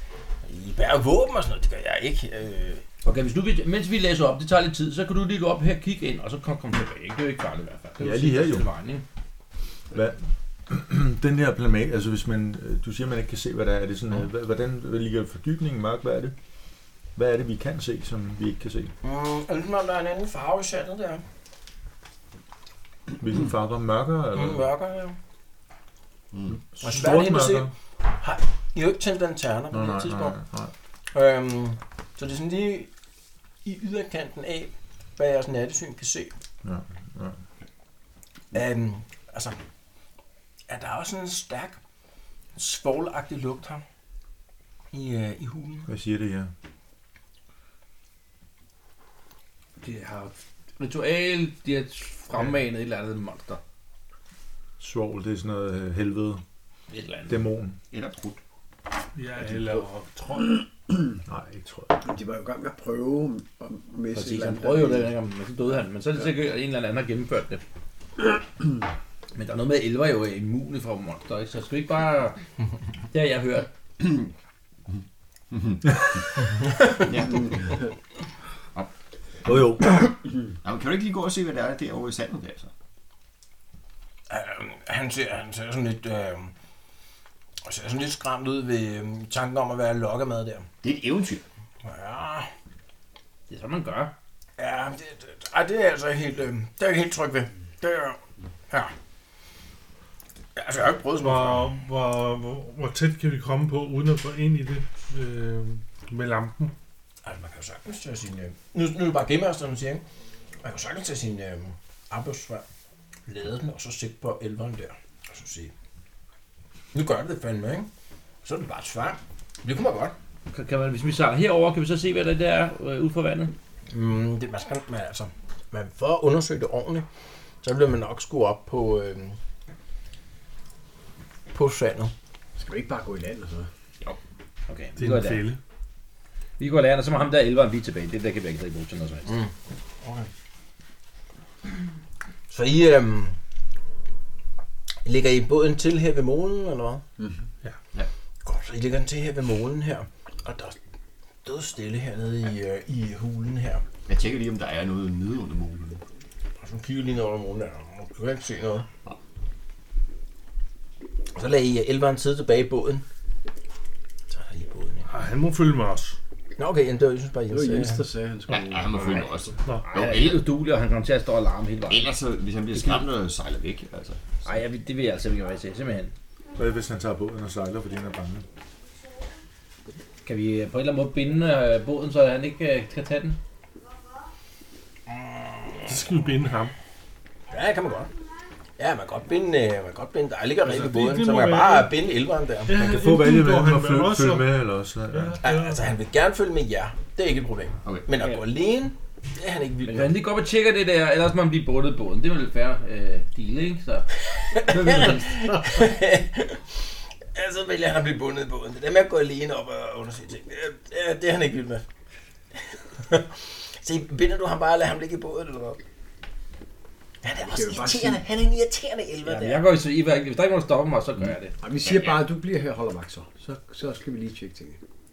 I bærer våben og sådan noget, det gør jeg ikke. Øh, Okay, hvis du, vil- mens vi læser op, det tager lidt tid, så kan du lige gå op her, kigge ind, og så kom, kom tilbage. ikke? Det er jo ikke farligt i hvert fald. Det Ja, jo lige her, sidste jo. Vejen, ikke? Hvad? Den her planet, altså hvis man, øh, du siger, man ikke kan se, hvad der er, er det sådan, øh, hva- hvordan ligger fordybningen mørk, hvad er det? Hvad er det, vi kan se, som vi ikke kan se? mm, og ligesom om der er en anden farve i sandet der. Hvilken farve er mørkere? Mm, Eller? mørkere, ja. Sort svært lige at se. mørkere? I har jo ikke tændt lanterner på Nå, det nej, her tidspunkt. nej, nej. Øhm, så det er sådan lige i yderkanten af, hvad jeres nattesyn kan se. Ja, ja. Øhm, altså, er der er også sådan en stærk, svovlagtig lugt her i, øh, i hulen. Hvad siger det her? De har ritual, de har fremmanet et eller andet monster. Svogl, det er sådan noget øh, helvede, Et eller andet. dæmon. Eller brudt. Jeg hælder op, tror Nej, ikke tror jeg. Men de var jo i gang med at prøve at messe et Præcis, eller han andet. prøvede jo det, dengang, men så døde han. Men så er det sikkert, at en eller anden har gennemført det. Men der er noget med, at elver jo er immune for monster, ikke? så skal vi ikke bare... Det har jeg hørt. Jo, jo. Jamen, kan du ikke lige gå og se, hvad der er derovre i sandet der, så? Øhm, han, ser, han ser sådan lidt... Øh, ser sådan lidt skræmt ud ved øh, tanken om at være lokkemad der. Det er et eventyr. Ja, Det er så, man gør. ja det, det, ej, det er jeg altså ikke helt, øh, det er jeg ikke helt tryg ved. Det er, ja. Altså, jeg har ikke prøvet sådan noget før. Hvor, hvor, hvor, hvor tæt kan vi komme på, uden at gå ind i det øh, med lampen? Altså, man kan jo sagtens tage sin... Øh, nu, nu er det bare gamemasteren, siger, ikke? Man kan jo sagtens tage sin øh, arbejdsvær, lade den, og så sigte på elveren der, og så sige... Nu gør det det fandme, ikke? Så er det bare et svær. Det kunne man godt. Kan, kan man, hvis vi sejler herover, kan vi så se, hvad det der er øh, ude for vandet? Mm, det, man skal, man, altså, man, for at undersøge det ordentligt, så bliver man nok skue op på, øh, på sandet. Skal vi ikke bare gå i land og så? Okay, Det vi er går en der. fælde. Vi går der, og så må ham der elveren blive tilbage. Det der kan vi ikke rigtig bruge til noget som helst. Så I, øh, ligger I båden til her ved målen, eller hvad? Mm-hmm. Ja. Ja. Godt, så I ligger den til her ved målen her, og der er død stille hernede i, øh, i hulen her. Jeg tjekker lige, om der er noget nede under målen. Og så kigger lige ned over målen her, og du kan ikke se noget. Og så lader I øh, elveren sidde tilbage i båden. Så er der lige båden, ikke? Ej, han må følge med os. Nå, okay, jamen, det var, jeg synes bare, Det var Jens, Jens, øh, der sagde, at han skulle... Ja, han må følge med os. Ej, jeg er helt udulig, og han kommer til at stå og larme hele vejen. Ellers, så, hvis han bliver skræmt og sejler væk, altså. Nej, jeg, vil- det vil jeg altså ikke være til, simpelthen. Hvad hvis han tager båden og sejler, fordi han er bange? Kan vi øh, på en eller anden måde binde øh, båden, så han ikke øh, kan tage den? Så skal vi binde ham. Ja, det kan man godt. Ja, man kan godt binde, øh, man kan godt binde. Der ligger altså, Altså, i det- båden, det så må man kan være- bare binde elveren der. Ja, Man kan få valget med, om han følger følge med. med, eller også. Ja. Al- Altså, han vil gerne følge med jer. Det er ikke et problem. Okay. Men at Ja. gå alene, det er han ikke vild med. Men kan han lige gå op og tjekke det der, ellers må han blive bundet i båden. Det er jo lidt færre øh, deal, ikke? Så. Hvad vil du helst? Ja, så vælger han at blive bundet i båden. Det der med at gå alene op og undersøge ting, det er- det er, det er han ikke vild med. så binder du ham bare og lader ham ligge i båden, eller hvad? Han er også jo bare irriterende. Han er en irriterende elver Ja, men der. jeg går i så i hver- Hvis der ikke er nogen, der stopper mig, så gør jeg det. Ej, vi siger bare, at du bliver her og holder vagt så. så. Så skal vi lige tjekke tingene.